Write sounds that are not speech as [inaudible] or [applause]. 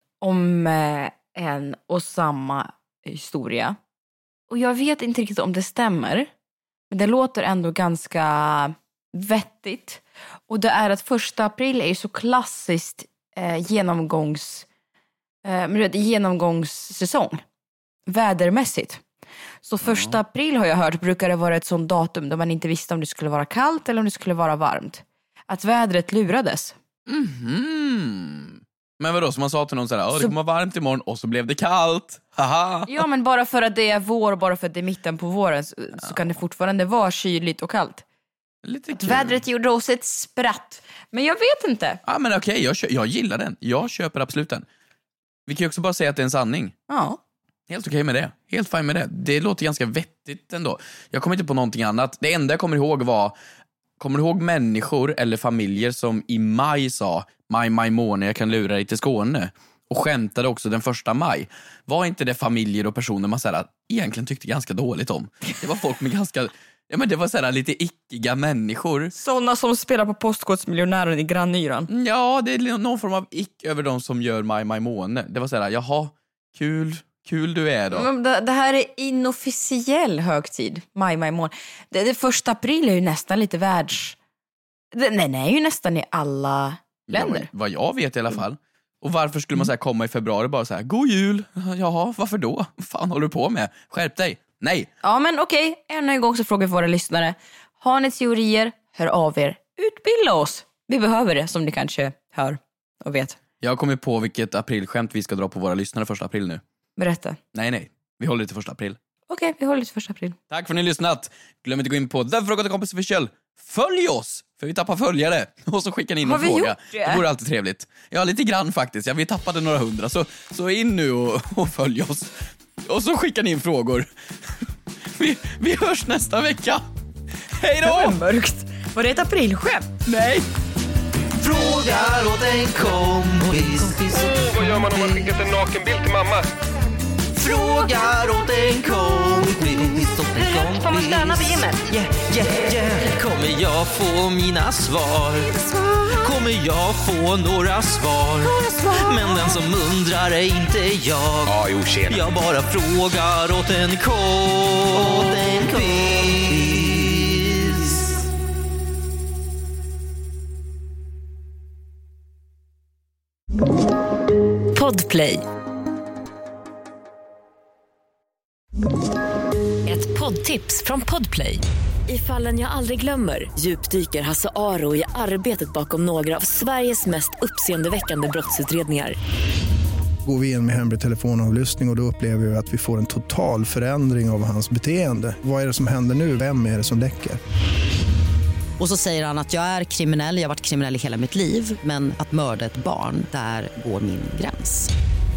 om eh, en och samma historia. Och jag vet inte riktigt om det stämmer. Men det låter ändå ganska vettigt. Och det är att första april är ju så klassiskt eh, genomgångs, eh, vet, genomgångssäsong. Vädermässigt. Så första april har jag hört brukar det vara ett sånt datum då man inte visste om det skulle vara kallt eller om det skulle vara varmt. Att vädret lurades. Mhm. Men vadå, så man sa till någon såhär, "Åh, det Så- kommer vara varmt imorgon och så blev det kallt. Haha. Ja men bara för att det är vår och bara för att det är mitten på våren så, så kan det fortfarande vara kyligt och kallt. Lite kul. Vädret gjorde oss ett spratt. Men jag vet inte. Ja men okej, jag, kö- jag gillar den. Jag köper absolut den. Vi kan ju också bara säga att det är en sanning. Ja. Helt okej med det. Helt fine med det. Det låter ganska vettigt ändå. Jag kommer inte på någonting annat. Det enda jag kommer ihåg var, kommer du ihåg människor eller familjer som i maj sa maj, maj månad, jag kan lura dig till Skåne. Och skämtade också den första maj. Var inte det familjer och personer man så här, egentligen tyckte ganska dåligt om? Det var folk med ganska, ja men det var så här, lite ickiga människor. Sådana som spelar på Postkodmiljonären i grannyran. Ja, det är någon form av ick över de som gör maj, maj måne. Det var så här, jaha, kul, kul du är då. Men Det, det här är inofficiell högtid, maj, maj månad. Det, det första april är ju nästan lite världs... Den är ju nästan i alla länder. Ja, vad jag vet i alla fall. Och varför skulle man så komma i februari och bara så här, god jul? Jaha, varför då? Vad fan håller du på med? Skärp dig! Nej! Ja men okej, ännu en gång så frågar vi våra lyssnare. Har ni teorier, hör av er. Utbilda oss. Vi behöver det som ni kanske hör och vet. Jag har kommit på vilket aprilskämt vi ska dra på våra lyssnare första april nu. Berätta. Nej, nej. Vi håller det till första april. Okej, vi håller det till första april. Tack för att ni har lyssnat. Glöm inte gå in på The Fråga till kompis official. Följ oss! För vi tappar följare. [laughs] Och så skickar ni in Har en vi fråga. gjort det? Det vore alltid trevligt. Ja, lite grann faktiskt. Ja, vi tappade några hundra. Så, så in nu och, [laughs] och följ oss. Och så skickar ni in frågor. [laughs] Vi, vi hörs nästa vecka. Hej då! mörkt. Var det ett aprilskämt? Nej! Frågar åt en kompis. Åh, vad gör man om man skickat en nakenbild till mamma? Frågar åt en kompis. Kompis. Får man stanna vid gymmet? Yeah, yeah, yeah. Kommer jag få mina svar? Kommer jag få några svar? Men den som undrar är inte jag. Ja, jo, tjena. Jag bara frågar åt en kompis. Podplay. Poddtips från Podplay. I fallen jag aldrig glömmer djupdyker Hasse Aro i arbetet bakom några av Sveriges mest uppseendeväckande brottsutredningar. Går vi in med hemlig telefonavlyssning och, och då upplever vi att vi får en total förändring av hans beteende. Vad är det som händer nu? Vem är det som läcker? Och så säger han att jag är kriminell, jag har varit kriminell i hela mitt liv men att mörda ett barn, där går min gräns.